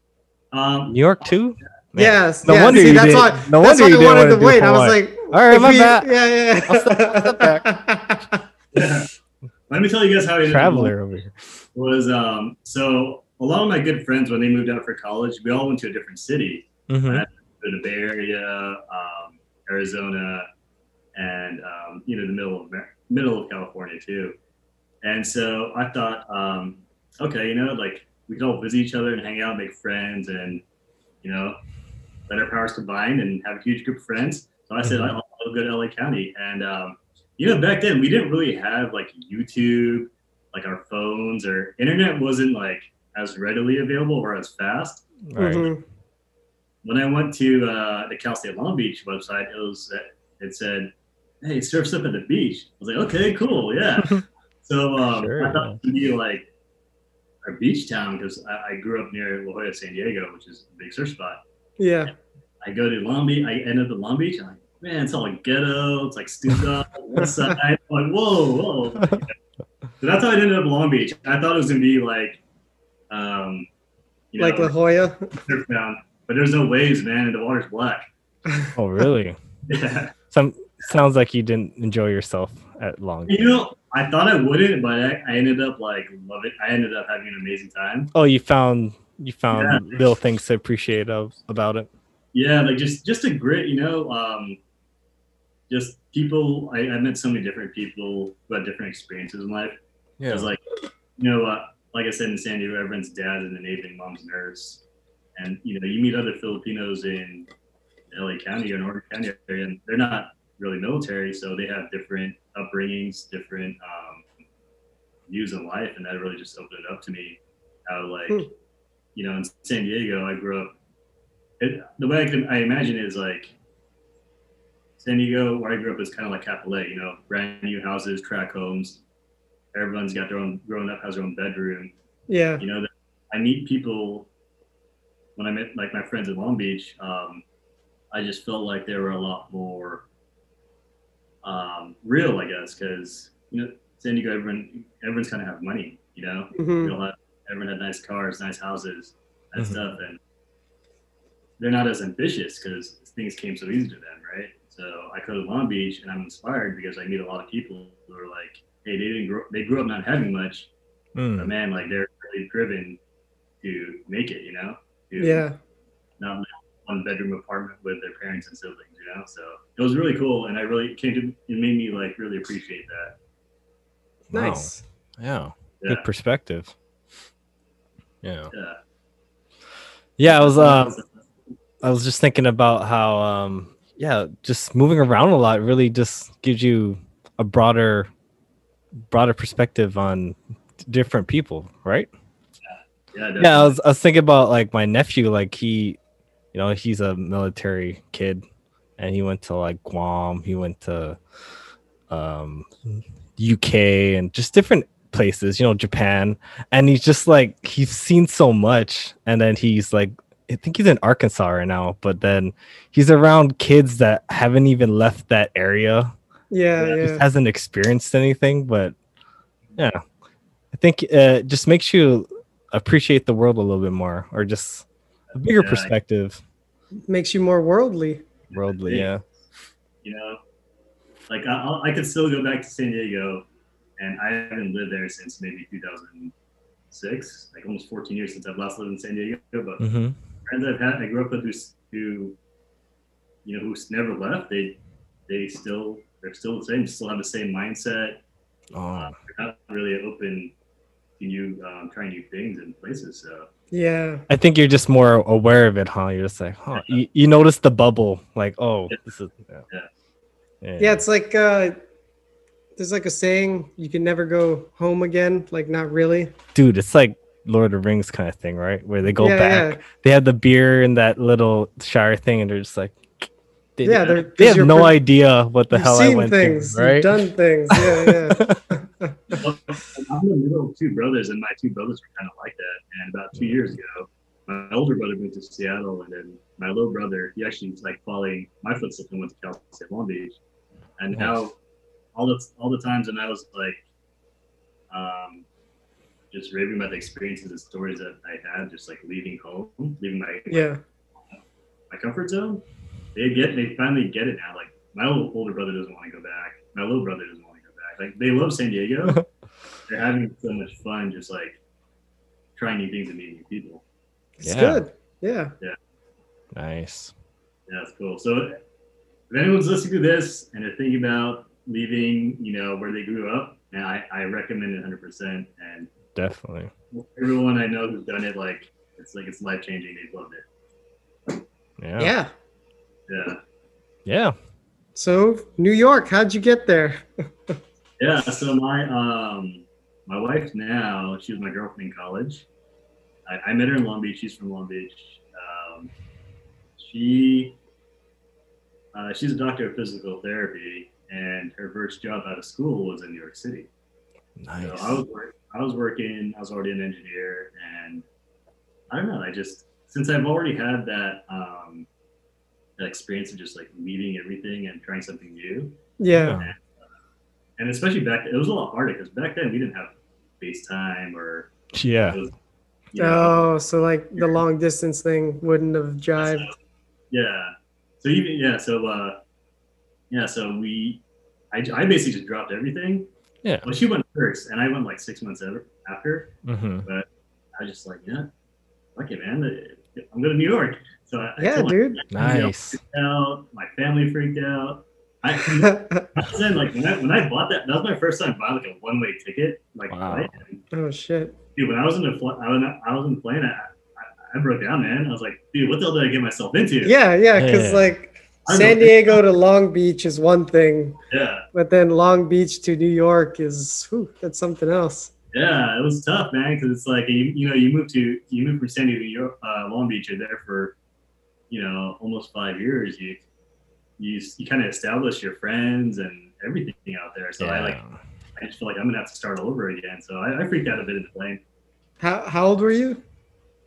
Um, New York too. Man. Yes. No yeah, wonder see, you that's did- why, no that's wonder why you I didn't wanted wanna to do wait. I was Hawaii. like, All right, if my we- bad. Yeah, yeah. yeah. let me tell you guys how I ended up in Traveler over here. was um, so a lot of my good friends when they moved out for college, we all went to a different city, Mhm. to the Bay Area, um, Arizona, and um, you know the middle of Mer- middle of California too. And so I thought, um, okay, you know, like we could all visit each other and hang out, make friends, and you know, let our powers combine and have a huge group of friends. So I said, Mhm. I'll, I'll go to LA County, and um, you know, back then we didn't really have like YouTube, like our phones or internet wasn't like as readily available or as fast All right. Mhm. when I went to uh, the Cal State Long Beach website, it was uh, it said, "Hey, surf stuff at the beach." I was like, "Okay, cool, yeah." so um, Sure, I thought it would be like a beach town because I, I grew up near La Jolla, San Diego, which is a big surf spot. Yeah. I go to Long Beach. I end up in Long Beach. I'm like, man, it's all like ghetto. It's like stupa on one side. I'm like, whoa, whoa. so that's how I ended up in Long Beach. I thought it was gonna be like, um, you know, Like La Jolla. surf town, but there's no waves, man, and the water's black. Oh, really? Yeah. Some sounds like you didn't enjoy yourself at long. You know, I thought I wouldn't, but I, I ended up like love it. I ended up having an amazing time. Oh, you found you found Yeah. little things to appreciate of about it. Yeah, like just just a grit, you know. Um, just people. I, I met so many different people who had different experiences in life. Yeah. like, you know, uh, like I said in San Diego, everyone's dad is an Asian, mom's a nurse, and you know, you meet other Filipinos in LA County or in Orange County area, and they're not really military, so they have different upbringings, different um, views in life, and that really just opened it up to me. How like, Hmm. you know, in San Diego, I grew up. It, the way I can I imagine it is like San Diego, where I grew up, is kind of like Capolet, you know, brand new houses, track homes. Everyone's got their own, grown up has their own bedroom. Yeah. You know, that I meet people when I met like my friends in Long Beach. Um, I just felt like they were a lot more um, real, I guess, because you know, San Diego, everyone, everyone's kind of have money. You know, Mhm. Mm-hmm. we all have, everyone had nice cars, nice houses, that Mhm. stuff, and they're not as ambitious because things came so easy to them, right? So I go to Long Beach and I'm inspired because I meet a lot of people who are like, hey, they didn't grow, they grew up not having much, but Mm. man, like they're really driven to make it, you know? To Yeah. Not live in a one bedroom apartment with their parents and siblings, you know? So it was really cool, and I really came to it made me like really appreciate that. Wow. Nice. Yeah. Yeah, Good perspective. Yeah. yeah. Yeah, I was um I was just thinking about how um yeah, just moving around a lot really just gives you a broader broader perspective on different people, right? yeah, yeah, I definitely. was, I was thinking about like my nephew, like he, you know, he's a military kid, and he went to like Guam, he went to, um, UK and just different places, you know, Japan, and he's just like he's seen so much, and then he's like, I think he's in Arkansas right now, but then he's around kids that haven't even left that area, Yeah. Yeah, Yeah. just hasn't experienced anything, but yeah, I think uh, it just makes you appreciate the world a little bit more, or just a bigger Yeah, I- perspective, Makes you more worldly. worldly. Yeah, you know like I, I'll- I could still go back to san diego and i haven't lived there since maybe 2006 like almost 14 years since i've last lived in san diego but hmm friends i've had i grew up with who's who you know who's never left they they still they're still the same still have the same mindset Oh, they're not really open to new um, trying new things and places so Yeah. I think you're just more aware of it, huh? You're just like, huh? You, you notice the bubble, like, oh, this is yeah. Yeah. yeah. Yeah. It's like, uh, there's like a saying, you can never go home again. Like, not really. dude, it's like Lord of the Rings kind of thing, right? Where they go yeah, back, they have the beer and that little shire thing, and they're just like, they, Yeah. Yeah. They're, they 'cause have you're no pre- idea what the you've hell I seen went things. through, right? You've done things. Yeah. Yeah. Well, I'm the middle of two brothers, and my two brothers were kind of like that. And about two years ago, my older brother moved to Seattle, and then my little brother, he actually was like following my footsteps and went to Cal State Long Beach. And Nice. now, all the all the times, and I was like um, just raving about the experiences and stories that I had, just like leaving home, leaving my Yeah. my comfort zone. They get they finally get it now. Like my old, older brother doesn't want to go back. My little brother doesn't want to go back. Like they love San Diego. They're having so much fun, just like trying new things and meeting new people. It's Yeah. good. Yeah. Nice. Yeah, that's cool. So if anyone's listening to this and they're thinking about leaving, you know, where they grew up, and I, I recommend it 100%. And Definitely. everyone I know who's done it, like, it's like it's life changing. They've loved it. Yeah. Yeah. Yeah. Yeah. Yeah. So New York, how'd you get there? Yeah. So my, um, my wife now, she was my girlfriend in college. I, I met her in Long Beach. She's from Long Beach. Um, she, uh, she's a doctor of physical therapy, and her first job out of school was in New York City. So I Nice. was work, I was working. I was already an engineer, and I don't know. I just since I've already had that um, that experience of just like meeting everything and trying something new, Yeah. and especially back it was a lot harder because back then we didn't have FaceTime or Yeah. you know, Oh, so like the long distance thing wouldn't have jived. yeah. So even yeah, so uh, yeah, so we. I, I basically just dropped everything. Yeah. Well, she went first, and I went like six months ever- after. Mm-hmm. I was just like, yeah, fuck it, man. uh, I'm going to New York. So I, I Yeah, told my dude. family I Nice. freaked out. My family freaked out. I, oh I was in, like when I, when I bought that, that was my first time buying like a one way ticket. Like, Wow. flight. Oh, shit. dude, when I was in the fl- I was, I was in the plane, I, I, I broke down, man. I was like, dude, what the hell did I get myself into? Yeah, yeah, because Yeah. like I know. San Diego to Long Beach is one thing, yeah, but then Long Beach to New York is whew, that's something else. Yeah, it was tough, man, because it's like you, you know you move to you move from San Diego to York, uh, Long Beach. You're there for you know almost five years. You you you kind of establish your friends and everything out there. So I like Yeah. I just feel like I'm gonna have to start all over again. So I, I freaked out a bit in the plane. How how old were you?